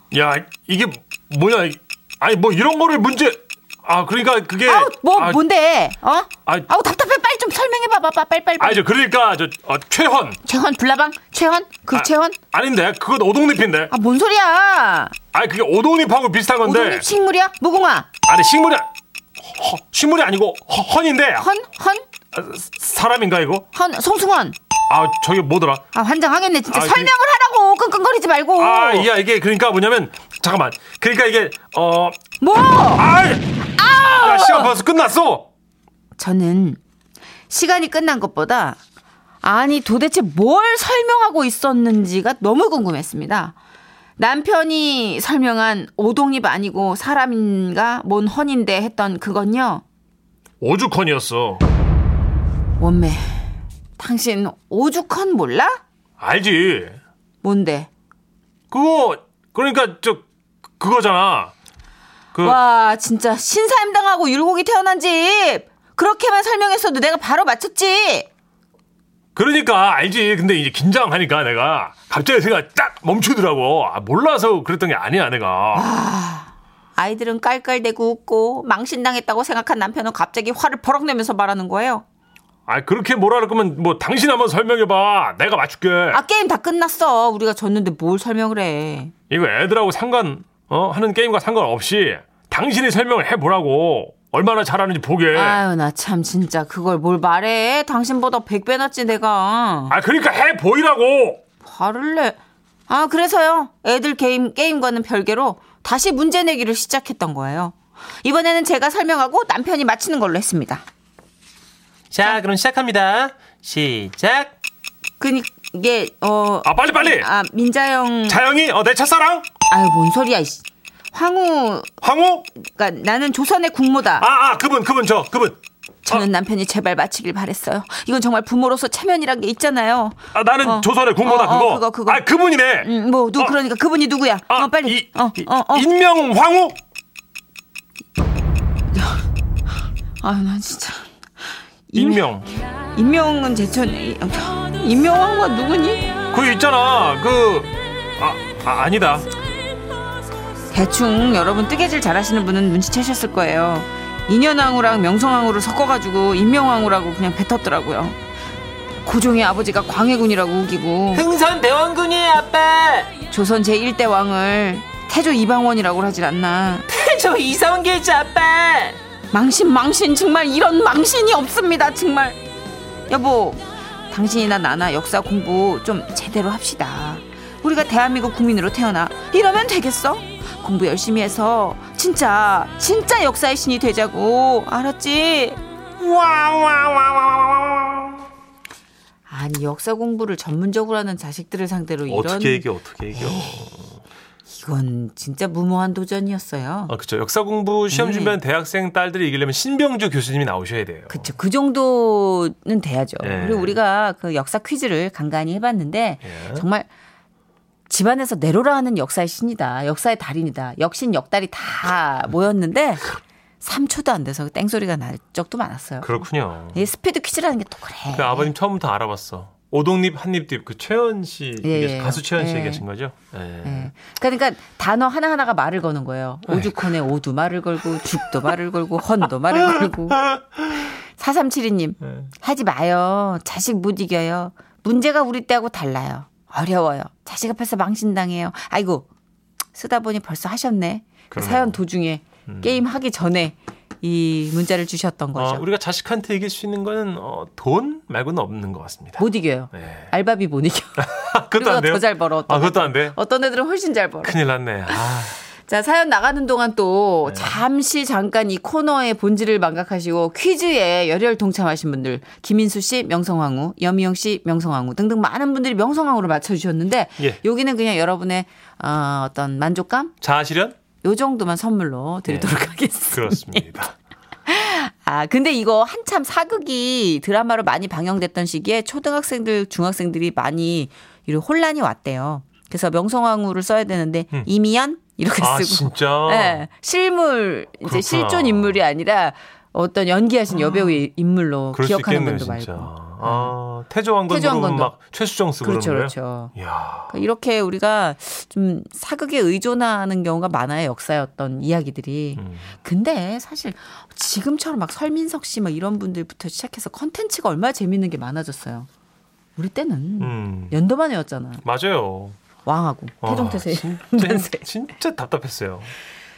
야, 이게 뭐냐? 이- 아니, 뭐 이런 거를 문제, 아, 그러니까 그게. 아우 뭐 아, 뭔데? 어? 아, 아이. 우 답답해 빨리 좀 설명해 봐봐 빨빨빨. 아니, 저, 그러니까, 저, 어, 최헌. 최헌 불나방 최헌 그 아, 최헌 아닌데, 그건 오동잎인데. 아 뭔 소리야? 아니, 그게 오동잎하고 비슷한 건데. 오동잎 식물이야? 무궁화 아니, 식물이, 아- 허, 식물이 아니고, 허, 헌인데. 헌헌헌 아, 사람인가, 이거? 송승헌 아, 저게 뭐더라? 아 환장하겠네 진짜 아, 그- 설명을 하라고 끙끙거리지 말고 아, 야, 이게 그러니까 뭐냐면 잠깐만. 그러니까 이게 어, 뭐? 아, 야, 시간 벌써 끝났어. 저는 시간이 끝난 것보다 아니 도대체 뭘 설명하고 있었는지가 너무 궁금했습니다. 남편이 설명한 오동잎 아니고 사람인가 뭔 헌인데 했던 그건요. 오죽헌이었어. 원매. 당신 오죽헌 몰라? 알지. 뭔데? 그거 그러니까 저 그거잖아. 그 와 진짜 신사임당하고 율곡이 태어난 집 그렇게만 설명했어도 내가 바로 맞췄지. 그러니까 알지. 근데 이제 긴장하니까 내가 갑자기 생각 딱 멈추더라고. 아, 몰라서 그랬던 게 아니야 내가. 아이들은 깔깔대고 웃고 망신당했다고 생각한 남편은 갑자기 화를 버럭 내면서 말하는 거예요. 아 그렇게 뭐라 그럴 거면 뭐 당신 한번 설명해봐. 내가 맞출게. 아 게임 다 끝났어. 우리가 졌는데 뭘 설명을 해? 이거 애들하고 상관 어 하는 게임과 상관없이 당신이 설명을 해보라고. 얼마나 잘하는지 보게. 아, 아유 나 참 진짜 그걸 뭘 말해? 당신보다 백 배 낫지 내가. 그러니까 해 보이라고. 화를 내. 아, 그래서요. 애들 게임, 게임과는 별개로 다시 문제 내기를 시작했던 거예요. 이번에는 제가 설명하고 남편이 맞히는 걸로 했습니다. 자, 그럼 시작합니다. 시작. 그, 이게, 어. 아 빨리 빨리. 아, 민자영. 자영이 어 내 첫사랑 아유, 뭔 소리야, 이씨. 황후, 황호. 그니까 나는 조선의 국모다. 아 아, 그분 그분 저 그분. 저는 아. 남편이 제발 맞히길 바랬어요. 이건 정말 부모로서 체면이란 게 있잖아요. 아 나는 어. 조선의 국모다 어, 어, 그거. 그거, 그거. 아 그분이네. 음, 뭐, 누, 어. 그러니까 그분이 누구야? 아 어, 빨리. 이- 어, 이- 어, 어. 인명 황후. 아유, 난 진짜. 인명. 임명은 제천이 어, 임명왕과 누구니? 그 있잖아 그. 아, 아 아니다. 대충 여러분 뜨개질 잘하시는 분은 눈치채셨을 거예요. 인현왕후랑 명성왕후를 섞어가지고 임명왕후라고 그냥 뱉었더라고요. 고종의 아버지가 광해군이라고 우기고 흥선 대원군이에요, 아빠. 조선 제1대 왕을 태조 이방원이라고 하질 않나. 저 이상한 게 있지, 아빠. 망신 망신 정말 이런 망신이 없습니다 정말. 여보 당신이나 나나 역사 공부 좀 제대로 합시다. 우리가 대한민국 국민으로 태어나 이러면 되겠어? 공부 열심히 해서 진짜 진짜 역사의 신이 되자고 알았지? 아니 역사 공부를 전문적으로 하는 자식들을 상대로 이런 어떻게 얘기해. 이건 진짜 무모한 도전이었어요. 아 그쵸 역사 공부 시험 네. 준비하는 대학생 딸들이 이기려면 신병주 교수님이 나오셔야 돼요. 그쵸. 그 정도는 돼야죠. 예. 그리고 우리가 그 역사 퀴즈를 간간히 해봤는데 예. 정말 집안에서 내로라 하는 역사의 신이다. 역사의 달인이다. 역신 역달이 다 모였는데 3초도 안 돼서 땡소리가 날 적도 많았어요. 그렇군요. 이 스피드 퀴즈라는 게 또 그래. 그 아버님 처음부터 알아봤어. 오동잎 한잎잎 그 최연 씨 예, 얘기- 예. 가수 최연 씨 예. 얘기하신 거죠? 예. 예. 그러니까 단어 하나하나가 말을 거는 거예요. 네. 오죽헌의 오두 말을 걸고 죽도 말을 걸고 헌도 말을 걸고 4372님 예. 하지 마요. 자식 못 이겨요. 문제가 우리 때하고 달라요. 어려워요. 자식 앞에서 망신당해요. 아이고 쓰다 보니 벌써 하셨네. 그 그러네요. 음. 사연 도중에 게임 하기 전에 이 문자를 주셨던 어, 거죠. 우리가 자식한테 이길 수 있는 거는 어, 돈 말고는 없는 것 같습니다. 못 이겨요. 예. 알바비 못 이겨. 아, 그것도 안 돼요? 뭐, 더잘 벌어. 아, 어떤, 그것도 안 돼? 어떤 애들은 훨씬 잘 벌어. 큰일 났네. 아, 자 사연 나가는 동안 네. 또 잠시 잠깐 이 코너의 본질을 망각하시고 퀴즈에 열혈 동참하신 분들 김인수 씨 명성황후 여미영 씨 명성황후 등등 많은 분들이 명성황후를 맞춰주셨는데 예. 여기는 그냥 여러분의 어, 어떤 만족감 자아실현? 요 정도만 선물로 드리도록 하겠습니다. 네. 그렇습니다. 아 근데 이거 한참 사극이 드라마로 많이 방영됐던 시기에 초등학생들 중학생들이 많이 이런 혼란이 왔대요. 그래서 명성황후를 써야 되는데 이미연 이렇게 음. 아, 쓰고 진짜? 예, 실물 이제 그렇구나. 실존 인물이 아니라 어떤 연기하신 여배우의 인물로 음. 그럴 수뭐 기억하는 있겠네요, 분도 진짜. 말고. 예. 아, 태조왕건 태조왕건도. 부르면 막 최수정 쓰고 그렇죠, 그러는 그렇죠. 거예요? 이야. 그러니까 이렇게 우리가 좀 사극에 의존하는 경우가 많아요, 역사였던 이야기들이. 음. 근데 사실 지금처럼 막 설민석 씨 막 이런 분들부터 시작해서 컨텐츠가 얼마나 재밌는 게 많아졌어요. 우리 때는 음. 연도만 외웠잖아. 맞아요. 왕하고 태종태세. 연세. 진짜, 진짜 답답했어요.